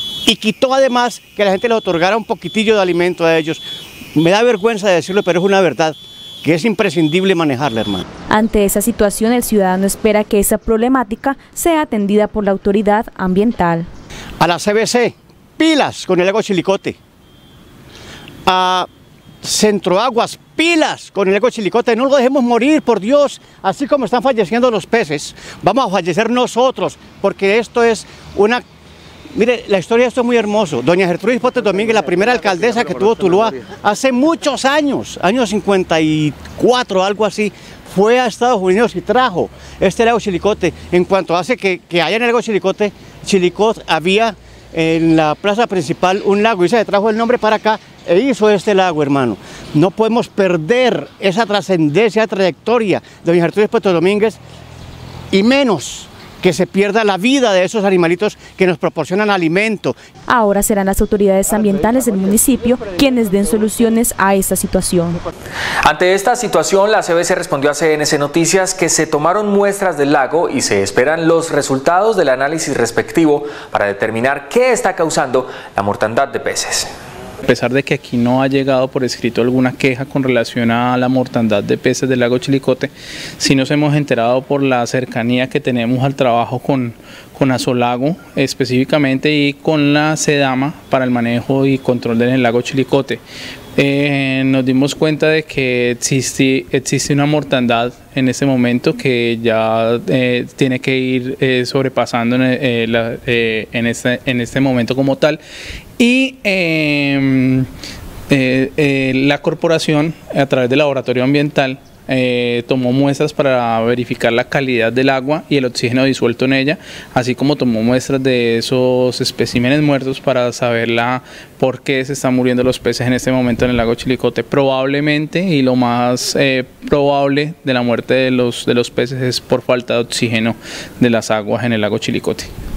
y quitó además que la gente les otorgara un poquitillo de alimento a ellos. Me da vergüenza decirlo, pero es una verdad que es imprescindible manejarla, hermano. Ante esa situación, el ciudadano espera que esa problemática sea atendida por la autoridad ambiental. A la CBC, pilas con el lago Chilicote. A Centroaguas, pilas con el lago Chilicote. No lo dejemos morir, por Dios. Así como están falleciendo los peces, vamos a fallecer nosotros, porque esto es una Mire, la historia de esto es muy hermoso. Doña Gertrudis Potes Domínguez, la primera alcaldesa que tuvo Tuluá, hace muchos años, años 54, algo así, fue a Estados Unidos y trajo este lago Chilicote. En cuanto hace que, allá en el lago Chilicote, Chilicot había en la plaza principal un lago y se le trajo el nombre para acá e hizo este lago, hermano. No podemos perder esa trascendencia, trayectoria de doña Gertrudis Potes Domínguez y menos que se pierda la vida de esos animalitos que nos proporcionan alimento. Ahora serán las autoridades ambientales del municipio quienes den soluciones a esta situación. Ante esta situación, la CBC respondió a CNC Noticias que se tomaron muestras del lago y se esperan los resultados del análisis respectivo para determinar qué está causando la mortandad de peces. A pesar de que aquí no ha llegado por escrito alguna queja con relación a la mortandad de peces del lago Chilicote, sí nos hemos enterado por la cercanía que tenemos al trabajo con, con Azolago específicamente y con la SEDAMA para el manejo y control del lago Chilicote. Eh, nos dimos cuenta de que existe, existe una mortandad en este momento que ya eh, tiene que ir eh, sobrepasando en, este, en este momento como tal y em, la corporación a través del laboratorio ambiental eh, tomó muestras para verificar la calidad del agua y el oxígeno disuelto en ella, así como tomó muestras de esos especímenes muertos para saber la, por qué se están muriendo los peces en este momento en el lago Chilicote. Probablemente, y lo más eh, probable de la muerte de los, de los peces es por falta de oxígeno de las aguas en el lago Chilicote.